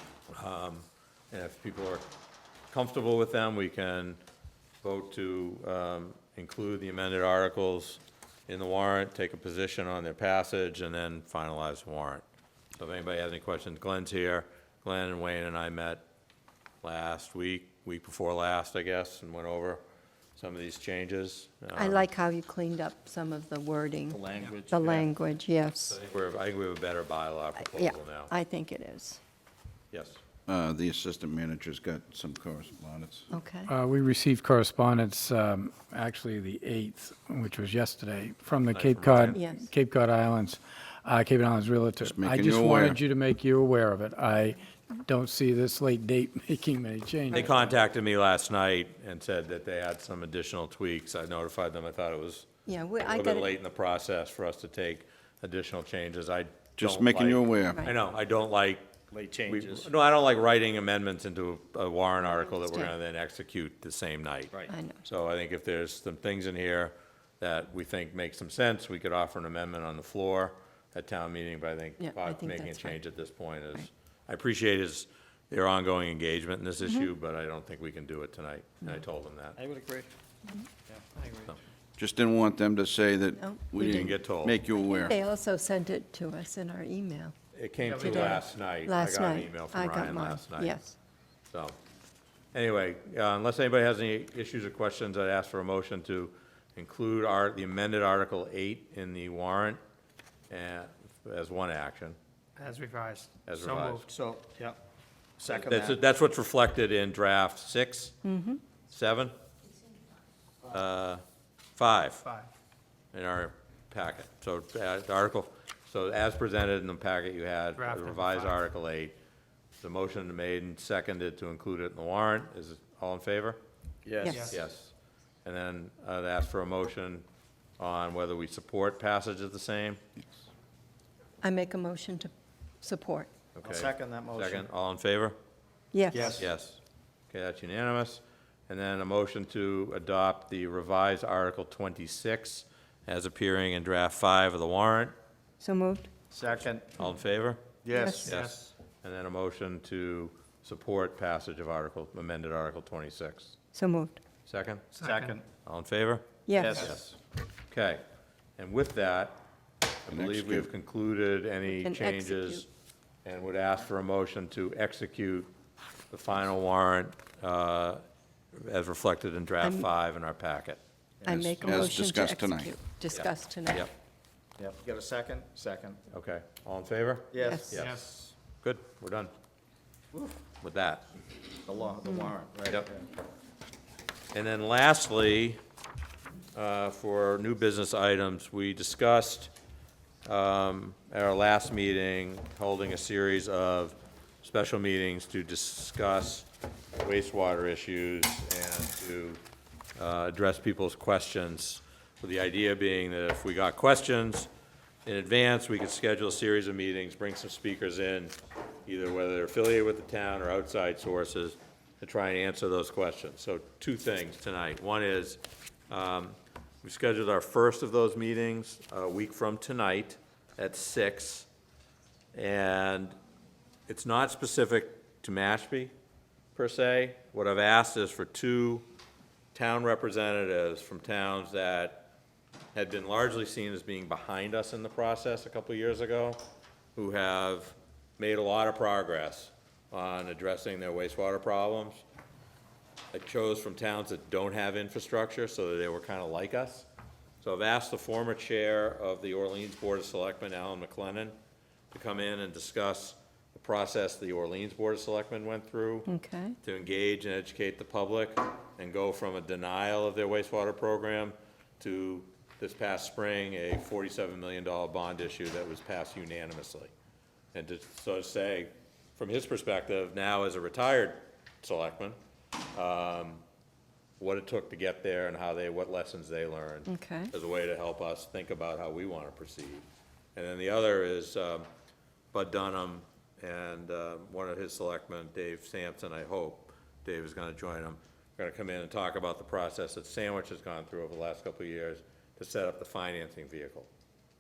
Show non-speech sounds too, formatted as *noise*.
Um, And if people are comfortable with them, we can vote to um, include the amended articles in the warrant, take a position on their passage, and then finalize the warrant. So if anybody has any questions, Glenn's here. Glenn and Wayne and I met last week, week before last, I guess, and went over some of these changes. Uh, I like how you cleaned up some of the wording. The language. The language, I yes. think we're, I think we have a better bylaw Yeah, proposal now. I think it is. Yes. Uh, The assistant manager's got some correspondence. Okay. Uh, We received correspondence, um, actually the 8th, which was yesterday, from the Cape from Ryan. Cod, Yes. Cape Cod Islands, uh, Cape Islands Realtor. I making you just aware. wanted you to make you aware of it. I don't see this late date *laughs* making many They changes. contacted me last night and said that they had some additional tweaks. I notified them. I thought it was Yeah, a we- little I got bit it. late in the process for us to take additional changes. I Just don't making you like- aware. Right. I know, I don't like. Late we- changes. No, I don't like writing amendments into a warrant article that we're understand. gonna then execute the same night. Right. I know. So I think if there's some things in here that we think make some sense, we could offer an amendment on the floor at town meeting, but I Yeah, I think Bob think making a that's fine. change at this point is, Right. I appreciate his, their ongoing engagement in this Mm-hmm. issue, but I don't think we can do it tonight, and I told them that. I would agree. Yeah, I agree. Just didn't want them to say that No, we we didn't didn't get told. make you aware. They also sent it to us in our email It came through did. last night. last I got an night. email I from got Ryan mine, last night. Yes. So, anyway, uh, unless anybody has any issues or questions, I'd ask for a motion to include our, the amended Article 8 in the warrant and, as one action. As revised. As So revised. moved. So, yeah, second That's, that. that's what's reflected in draft 6 seven, uh, five Five. in our packet. So uh, the article, so as presented in the packet you had, Draft the number revised five. Article 8. The motion made and seconded to include it in the warrant. Is it all in favor? Yes. Yes. And then I'd ask for a motion on whether we support passage of the same. I make a motion to support. Okay. I'll second that motion. Second, all in favor? Yes. Yes. Yes. Okay, that's unanimous. And then a motion to adopt the revised Article 26 as appearing in draft five of the warrant. So moved? Second, All in favor? yes. Yes. And then a motion to support passage of Article, amended Article 26. So moved. Second? Second, All in favor? Yes. Yes. Okay. And with that, I And believe we have execute. concluded any And changes execute. and would ask for a motion to execute the final warrant uh, as reflected in draft I'm- five in our packet. I As- make a as motion to discussed tonight. execute. Discussed tonight. Yep, yep, you got a second? Second, okay. All in favor? yes, Yes. Yes. Good, we're done with that. the law, the warrant, right. Yep. And then lastly, uh, for new business items, we discussed um, at our last meeting, holding a series of special meetings to discuss wastewater issues and to uh, address people's questions, with the idea being that if we got questions in advance, we could schedule a series of meetings, bring some speakers in, either whether they're affiliated with the town or outside sources, to try and answer those questions. So two things tonight. One is, um, we scheduled our first of those meetings uh, a week from tonight at six. And it's not specific to Mashpee, per se. What I've asked is for two town representatives from towns that had been largely seen as being behind us in the process a couple years ago, who have made a lot of progress on addressing their wastewater problems. I chose from towns that don't have infrastructure, so that they were kind of like us. So I've asked the former chair of the Orleans Board of Selectmen, Alan McLennan, to come in and discuss the process the Orleans Board of Selectmen went through Okay. to engage and educate the public and go from a denial of their wastewater program to this past spring, a $47 million bond issue that was passed unanimously. And to sort of say, from his perspective, now as a retired selectman, um, what it took to get there and how they, what lessons they learned. Okay. As a way to help us think about how we want to proceed. And then the other is um, Bud Dunham and uh, one of his selectmen, Dave Sampson, I hope, Dave is going to join them, going to come in and talk about the process that Sandwich has gone through over the last couple of years to set up the financing vehicle